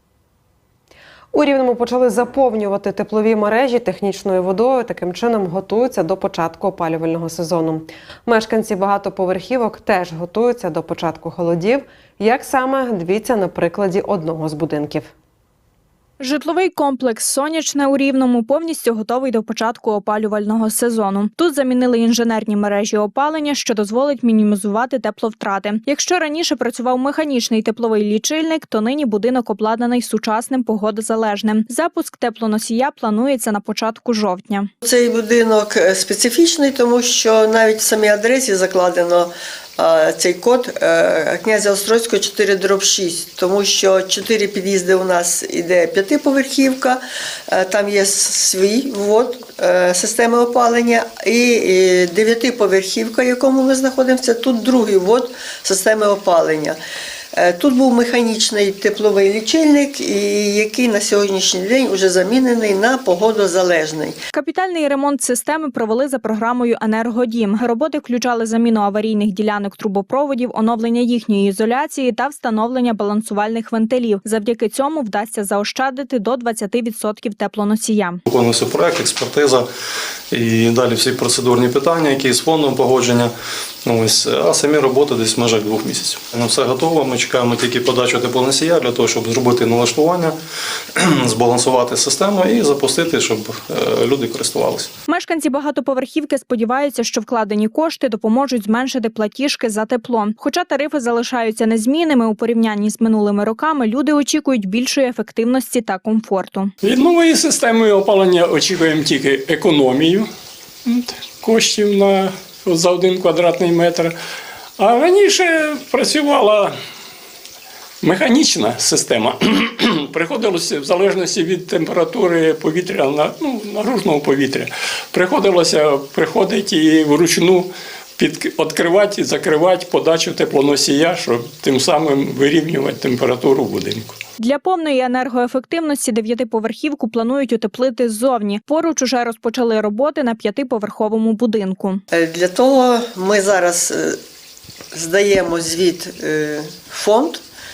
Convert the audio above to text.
У Рівному почали заповнювати теплові мережі технічною водою. Таким чином готуються до початку опалювального сезону. Мешканці багатоповерхівок теж готуються до початку холодів. Як саме дивіться на прикладі одного з будинків. Житловий комплекс Сонячне у Рівному повністю готовий до початку опалювального сезону. Тут замінили інженерні мережі опалення, що дозволить мінімізувати тепловтрати. Якщо раніше працював механічний тепловий лічильник, то нині будинок обладнаний сучасним погодозалежним. Запуск теплоносія планується на початку жовтня. Цей будинок е, специфічний, тому що навіть в самій адресі закладено цей код е, князя Острозького 4 дроб 6, тому що чотири під'їзди у нас іде п'ятиповерхівка, е, там є свій ввод е, системи опалення, і е, дев'ятиповерхівка, в якому ми знаходимося, тут другий ввод системи опалення. Е, Тут був механічний тепловий лічильник, який на сьогоднішній день вже замінений на погодозалежний. Капітальний ремонт системи провели за програмою Енергодім. Роботи включали заміну аварійних ділянок трубопроводів, оновлення їхньої ізоляції та встановлення балансувальних вентилів. Завдяки цьому вдасться заощадити до 20% теплоносія. Виконувався проект, експертиза і далі всі процедурні питання, які з фондом погодження. Ось, а самі роботи десь в межах двох місяців. Ну, все готово. Ми чекаємо тільки подачу теплоносія для того, щоб зробити налаштування, збалансувати систему і запустити, щоб е, люди користувалися. Мешканці багатоповерхівки сподіваються, що вкладені кошти допоможуть зменшити платіжки за тепло. Хоча тарифи залишаються незмінними у порівнянні з минулими роками, люди очікують більшої ефективності та комфорту. Від нової системи опалення очікуємо тільки економію коштів на, за один квадратний метр. А раніше працювала механічна система. Приходилося в залежності від температури повітря, ну, наружного повітря, приходилося приходити і вручну під, відкривати і закривати подачу теплоносія, щоб тим самим вирівнювати температуру будинку. Для повної енергоефективності дев'ятиповерхівку планують утеплити ззовні. Поруч уже розпочали роботи на п'ятиповерховому будинку. Е, Для того ми зараз е, здаємо звіт е, фонд.